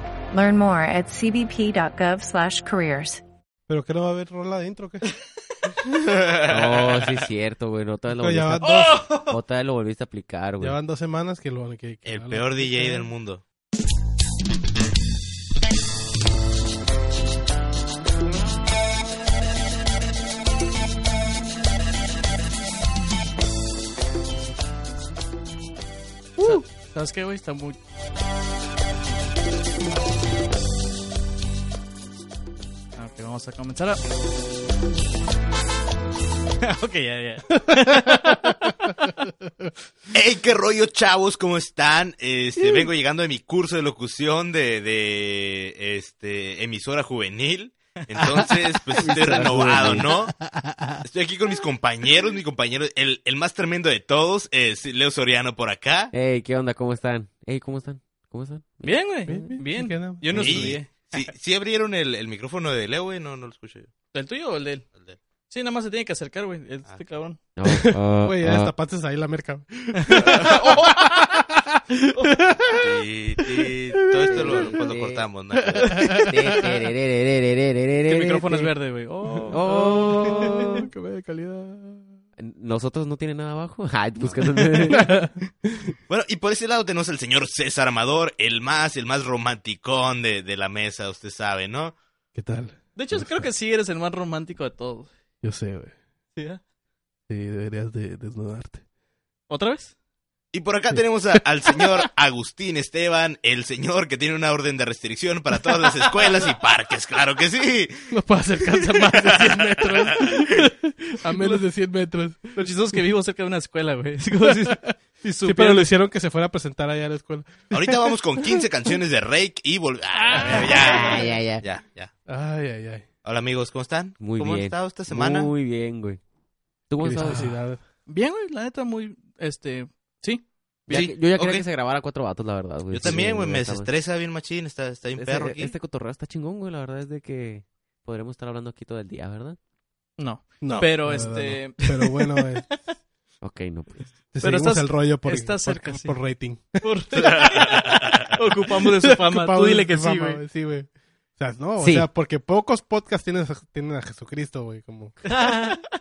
Learn more at cbp.gov slash careers. Pero que no va a haber rola adentro, ¿qué? No, sí es cierto, güey. No te lo Pero ya, volviste van a- dos, otra vez lo volviste a aplicar, ya güey. van dos semanas que lo... Que, que- El peor DJ del mundo. ¿Sabes qué, güey? Está muy... Ah, Ok, vamos a comenzar a... ok, ya, ya. ¡Ey, qué rollo, chavos! ¿Cómo están? Este, vengo llegando de mi curso de locución de, de este, emisora juvenil. Entonces, pues estoy renovado, ¿no? Estoy aquí con mis compañeros, mi compañero, el, el más tremendo de todos es Leo Soriano por acá. Ey, ¿qué onda? ¿Cómo están? Ey, ¿cómo están? ¿Cómo están? Bien, güey. Bien, bien, Bien. ¿qué no? Yo no Sí. estudié. Sí, sí abrieron el, el micrófono de Leo, güey, no, no lo escuché yo. ¿El tuyo o el de él? El de él. Sí, nada más se tiene que acercar, güey. el- Este cabrón. No, ah, Güey, ya ah, destapaste ahí la merca. Sí, sí, todo esto lo, lo- pues, lo cortamos, ¿no? El El micrófono es verde, güey. Oh. Oh. que vaya de calidad. Nosotros no tiene nada abajo. Ay, buscando. Bueno, y por ese lado tenemos al señor César Amador, el más, el más romanticón de, de la mesa, usted sabe, ¿no? ¿Qué tal? De hecho, creo que sí eres el más romántico de todos. Yo sé, güey. ¿Sí, eh? Sí, ah? deberías de desnudarte. ¿Otra vez? Y por acá tenemos a- al señor Agustín Esteban, el señor que tiene una orden de restricción para todas las escuelas y parques, claro que sí. No puedo acercarse a más de 100 metros. A menos de 100 metros. Lo chistoso es que vivo cerca de una escuela, güey. Es como si, si Sí, pero supiera- le hicieron que se fuera a presentar allá a la escuela. Ahorita vamos con 15 canciones de Rake y volvemos. Ah, ya, ya, ya, ya. ya, ya. Ay, ay, ay. Hola amigos, ¿cómo están? Muy ¿Cómo bien. han estado esta semana? Muy bien, güey. ¿Tú cómo Qué estás? felicidad. Bien, güey. La neta, muy... Este... Sí. Ya- Sí, yo ya quería ok. que se grabara cuatro vatos, la verdad, güey. Yo también, güey, me está- desestresa bien machín, está, está bien Este, perro aquí. este cotorreo está chingón, güey. La verdad es de que podremos estar hablando aquí todo el día, ¿verdad? No. No. Pero, la verdad, este... no. Pero bueno, güey. Ok, no, pues. Te Pero seguimos estás- el rollo por, estás por- cerca, sí. por rating. Por- Ocupamos de su fama. Tú Ocupamos dile tu que sí, fama, güey. Sí, güey. O sea, no, Sí. o sea, porque pocos podcasts tienen a, tienen a Jesucristo, güey, como,